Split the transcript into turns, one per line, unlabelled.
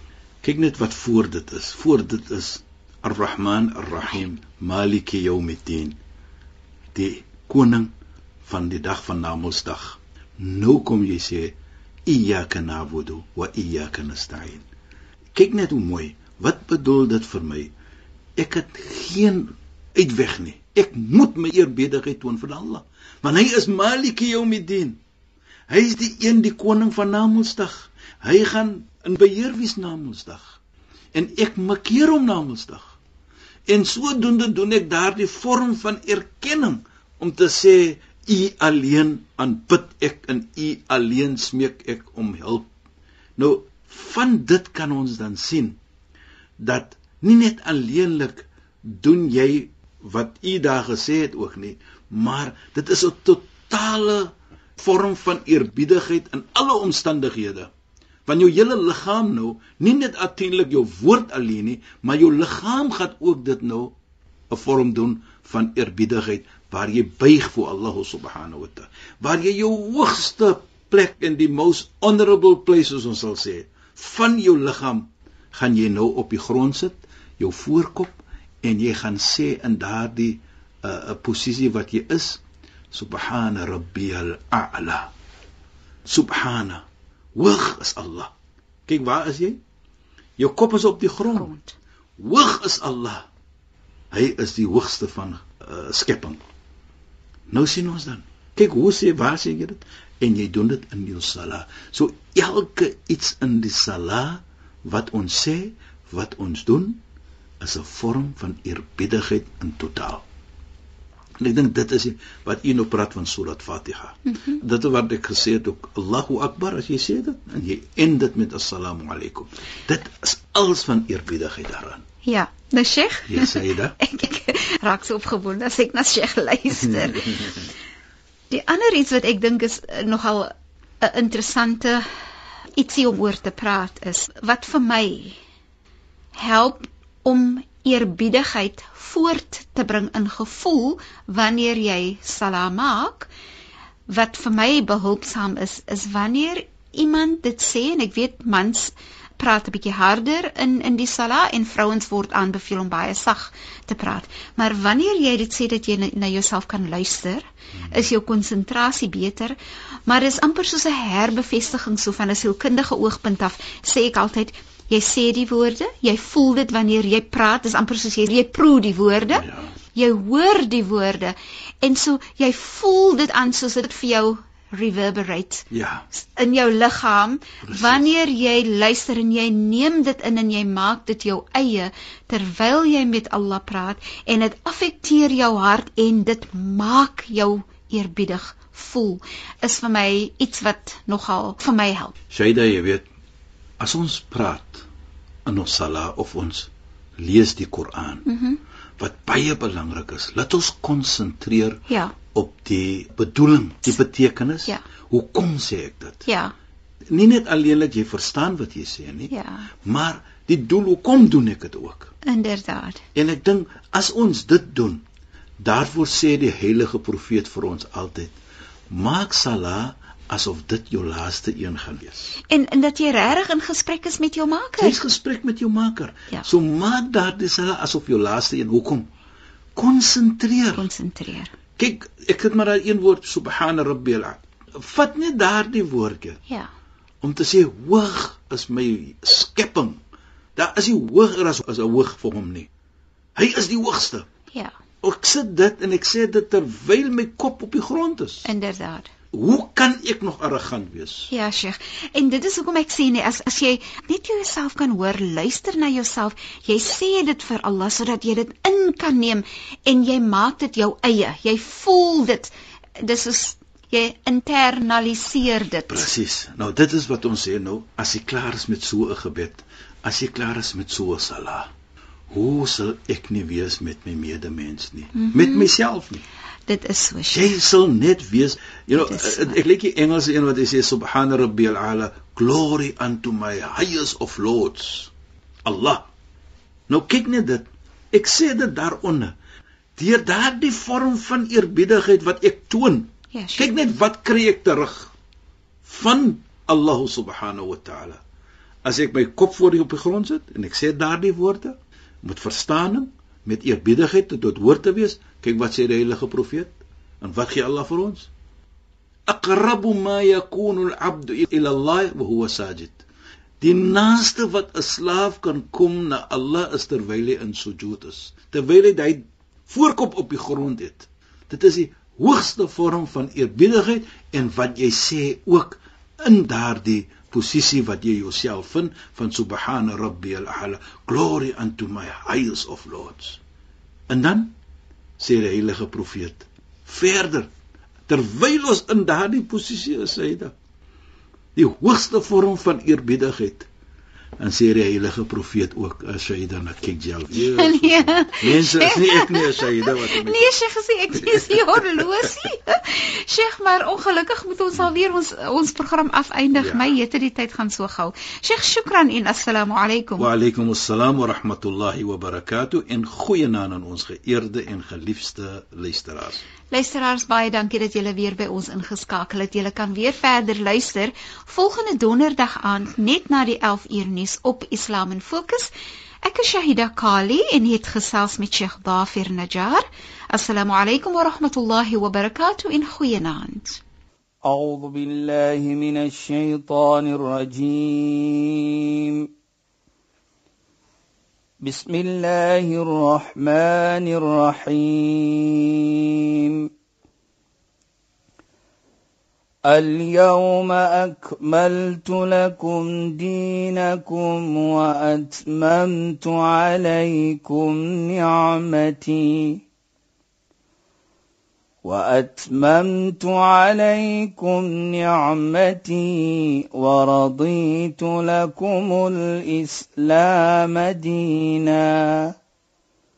Kyk net wat voor dit is. Voor dit is Ar-Rahman Ar-Rahim, Maliki Yawmiddin. Die koning van die dag van Namedsdag. Nou kom jy sê iyyaka na'budu wa iyyaka nasta'in. Kyk net hoe mooi. Wat bedoel dit vir my? Ek het geen uitweg nie. Ek moet my eerbiedigheid toon vir Allah. Want hy is Maliki Yawmiddin. Hy is die een die koning van Namedsdag. Hy gaan in beheer wees Namedsdag. En ek makkeer hom Namedsdag. En sodoende doen ek daardie vorm van erkenning om te sê U alleen aanbid ek en U alleen smeek ek om hulp. Nou van dit kan ons dan sien dat nie net alleenlik doen jy wat U daar gesê het ook nie, maar dit is 'n totale vorm van eerbiedigheid in alle omstandighede. Want jou hele liggaam nou, nie net natuurlik jou woord alleen nie, maar jou liggaam gaan ook dit nou 'n vorm doen van eerbiedigheid waar jy buig voor Allah subhanahu wa ta'ala waar jy jou hoogste plek in die most honorable place soos ons sal sê van jou liggaam gaan jy nou op die grond sit jou voorkop en jy gaan sê in daardie 'n uh, uh, posisie wat jy is subhana rabbiyal a'la. Subhana. Hoog is Allah. Kyk waar is jy? Jou kop is op die grond. Hoog is Allah. Hy is die hoogste van uh, skepping. Nou sien ons dan. Kyk hoe sê waar sê jy dit? En jy doen dit in jou sala. So elke iets in die sala wat ons sê, wat ons doen, is 'n vorm van eerbiedigheid in totaal. En ek dink dit is wat u nou praat van Surat Fatiha. Mm -hmm. Dit wat ek gesê het ook Allahu Akbar as jy sê dit en jy end dit met assalamu alaykum. Dit is alles van eerbiedigheid daaraan.
Ja, nou Sheikh.
Ja, Saida.
ek, ek raak so opgewonde as ek na Sheikh luister. Die ander iets wat ek dink is uh, nogal 'n interessante ietsie om oor te praat is wat vir my help om eerbiedigheid voort te bring in gevoel wanneer jy salaam maak wat vir my behulpsaam is is wanneer iemand dit sê en ek weet mans praat 'n bietjie harder in in die sala en vrouens word aanbeveel om baie sag te praat. Maar wanneer jy dit sê dat jy na, na jouself kan luister, is jou konsentrasie beter. Maar dis amper soos 'n herbevestiging so van 'n sielkundige oogpunt af, sê ek altyd Jy sê die woorde, jy voel dit wanneer jy praat, dis amper soos jy jy proe die woorde. Ja. Jy hoor die woorde en so jy voel dit aan soos dit vir jou reverberate.
Ja.
In jou liggaam Precies. wanneer jy luister en jy neem dit in en jy maak dit jou eie terwyl jy met Allah praat en dit affekteer jou hart en dit maak jou eerbiedig voel is vir my iets wat nogal vir my help.
Shaida, jy weet as ons praat in ons sala of ons lees die Koran mm -hmm. wat baie belangrik is laat ons konsentreer
ja.
op die bedoeling die betekenis.
Ja.
Hoekom sê ek dit?
Ja.
Nie net alleenlik jy verstaan wat jy sê nie
ja.
maar die doel hoekom doen ek dit ook?
Inderdaad.
En ek dink as ons dit doen daarvoor sê die heilige profeet vir ons altyd maak sala asof dit jou laaste een gaan wees.
En en dat jy regtig in gesprek is met jou maker.
Jy's gesprek met jou maker.
Ja.
So maak daardie sala asof jou laaste een. Hoekom? Konsentreer.
Konsentreer.
Kyk, ek het maar daai een woord subhana rabbil a. Vat net daardie woordjie.
Ja.
Om te sê hoog is my skepping. Daar is nie hoër as as 'n hoog vir hom nie. Hy is die hoogste.
Ja.
Ek sit dit en ek sê dit terwyl my kop op die grond is.
Inderdaad.
Hoe kan ek nog arrogant wees?
Ja, Sheikh. En dit is hoekom ek sê nee, as as jy net jouself kan hoor, luister na jouself, jy sê dit vir Allah sodat jy dit in kan neem en jy maak dit jou eie. Jy voel dit. Dis is jy internaliseer dit.
Presies. Nou dit is wat ons sê nou, as jy klaar is met so 'n gebed, as jy klaar is met so 'n salat, hoe sal ek nie wees met my medemens nie, mm -hmm. met myself nie?
Dit is so.
Jy sal net wees, you know, ek leek die Engelse een wat hy sê subhana rabbil ala, glory unto my highest of lords. Allah. Nou kyk net dit. Ek sê dit daaronder. Deur daardie vorm van eerbiedigheid wat ek toon.
Ja,
kyk net wat kry ek terug van Allah subhanahu wa ta'ala. As ek my kop voor die op die grond sit en ek sê daardie woorde, moet verstaan hom met eerbiedigheid tot hoor te wees. Kyk wat sê die heilige profeet. En wat gee Allah vir ons? Aqrabu ma yakunu al-'abdu ila Allah wa huwa sajid. Die naaste wat 'n slaaf kan kom na Allah is terwyl hy in sujud is. Terwyl hy hy voorkop op die grond het. Dit is die hoogste vorm van eerbiedigheid en wat jy sê ook in daardie posisie wat jy jouself vind van subhana rabbiyal a'la glory unto my highest of lords en dan sê die heilige profeet verder terwyl ons in daardie posisie is hy da die hoogste vorm van eerbiedigheid en sê die heilige profeet ook as jy dan na jy
nee.
Mense is nie ek nie as jy dan wat
nee sy gesê ek is die horlosie. Sheikh maar ongelukkig moet ons alweer ons ons program afeindig. Ja. my jette die tyd gaan so gou. Sheikh shukran en assalamu alaykum.
Wa alaykum assalam wa rahmatullahi wa barakatuh. En goeienaand aan ons geëerde en geliefde luisteraars.
Luisteraars baie dankie dat julle weer by ons ingeskakel het. Julle kan weer verder luister volgende donderdag aand net na die 11 uur nuus op Islam in Fokus. Ek is Shahida Kali en het gesels met Sheikh Dafir Najjar. Assalamu alaykum wa rahmatullahi wa barakatuh in goeienaand.
أعوذ بالله من الشيطان الرجيم بسم الله الرحمن الرحيم اليوم أكملت لكم دينكم وأتممت عليكم نعمتي وأتممت عليكم نعمتي ورضيت لكم الإسلام دينا.